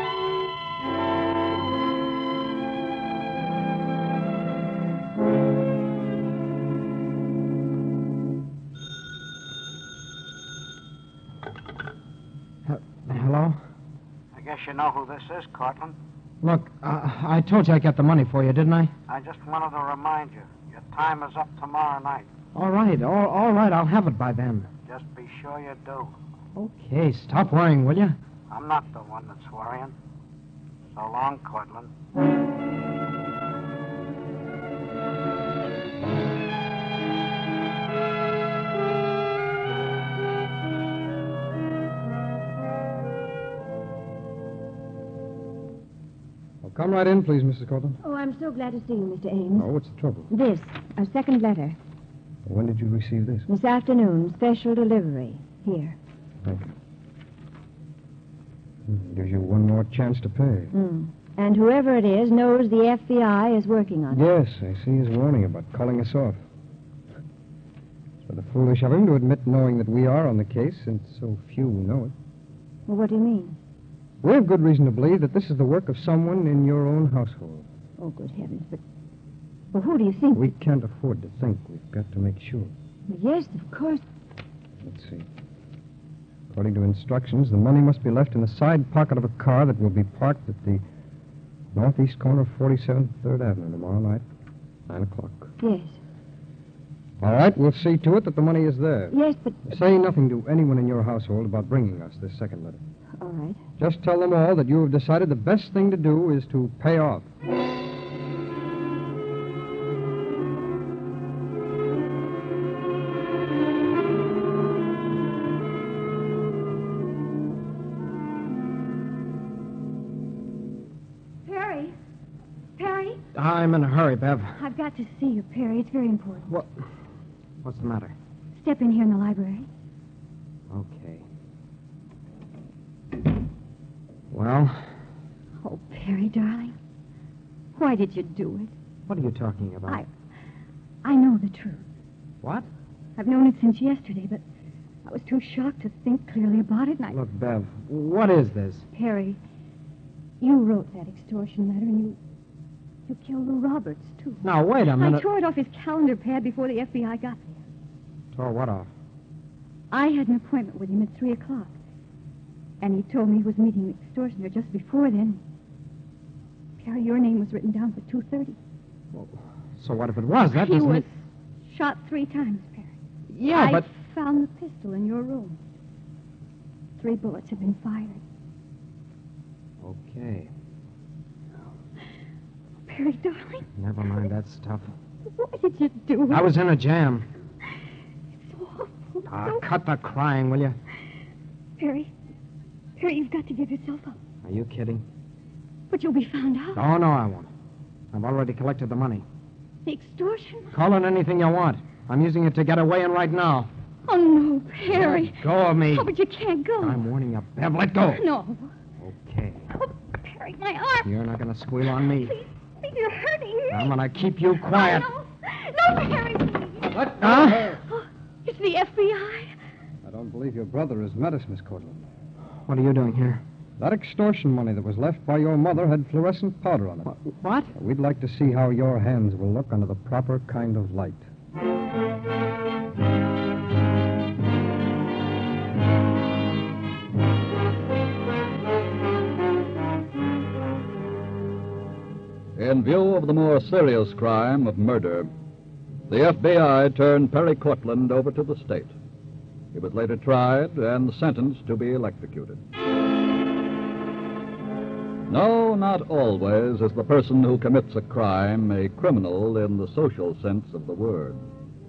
Hello? I guess you know who this is, Cortland. Look, uh, I told you I got the money for you, didn't I? I just wanted to remind you, your time is up tomorrow night. All right, all, all right, I'll have it by then. Just be sure you do. Okay, stop worrying, will you? I'm not the one that's worrying. So long, Cortland. Well, come right in, please, Mrs. Cortland. Oh, I'm so glad to see you, Mr. Ames. Oh, what's the trouble? This, a second letter. When did you receive this? This afternoon, special delivery. Here. Thank you. Hmm, Gives you one more chance to pay. Mm. And whoever it is knows the FBI is working on it. Yes, I see his warning about calling us off. It's rather foolish of him to admit knowing that we are on the case, since so few know it. Well, what do you mean? We have good reason to believe that this is the work of someone in your own household. Oh, good heavens, but. Well, who do you think? We can't afford to think. We've got to make sure. Yes, of course. Let's see. According to instructions, the money must be left in the side pocket of a car that will be parked at the northeast corner of 47th 3rd Avenue tomorrow night, 9 o'clock. Yes. All right, we'll see to it that the money is there. Yes, but. Say nothing to anyone in your household about bringing us this second letter. All right. Just tell them all that you have decided the best thing to do is to pay off. Perry? Perry? I'm in a hurry, Bev. I've got to see you, Perry. It's very important. What? What's the matter? Step in here in the library. Okay. Well, Oh, Perry, darling. Why did you do it? what are you talking about? I. I know the truth. What? I've known it since yesterday, but I was too shocked to think clearly about it, and I. Look, Bev, what is this? Perry, you wrote that extortion letter, and you. You killed Lou Roberts, too. Now, wait a I minute. tore it off his calendar pad before the FBI got there. Tore what off? I had an appointment with him at 3 o'clock. And he told me he was meeting an extortioner just before then. Perry, your name was written down for 2.30. So what if it was? That he doesn't... was shot three times, Perry. Yeah, I but... found the pistol in your room. Three bullets had been fired. Okay, Perry, darling, never mind that stuff. What did you do? I was in a jam. Ah, cut the crying, will you? Perry. Perry, you've got to give yourself up. Are you kidding? But you'll be found out. Oh, no, I won't. I've already collected the money. The extortion? Call it anything you want. I'm using it to get away and right now. Oh, no, Perry. Go of me. Oh, but you can't go. I'm warning you, Bev. Let go. No. Okay. Oh, Perry, my arm. You're not going to squeal on me. Please, please, you're hurting me. I'm going to keep you quiet. Oh, no. No, Perry. What? Huh? Oh, it's the FBI. I don't believe your brother has met us, Miss Cortland. What are you doing here? That extortion money that was left by your mother had fluorescent powder on it. What? We'd like to see how your hands will look under the proper kind of light. In view of the more serious crime of murder, the FBI turned Perry Cortland over to the state. He was later tried and sentenced to be electrocuted. No, not always is the person who commits a crime a criminal in the social sense of the word.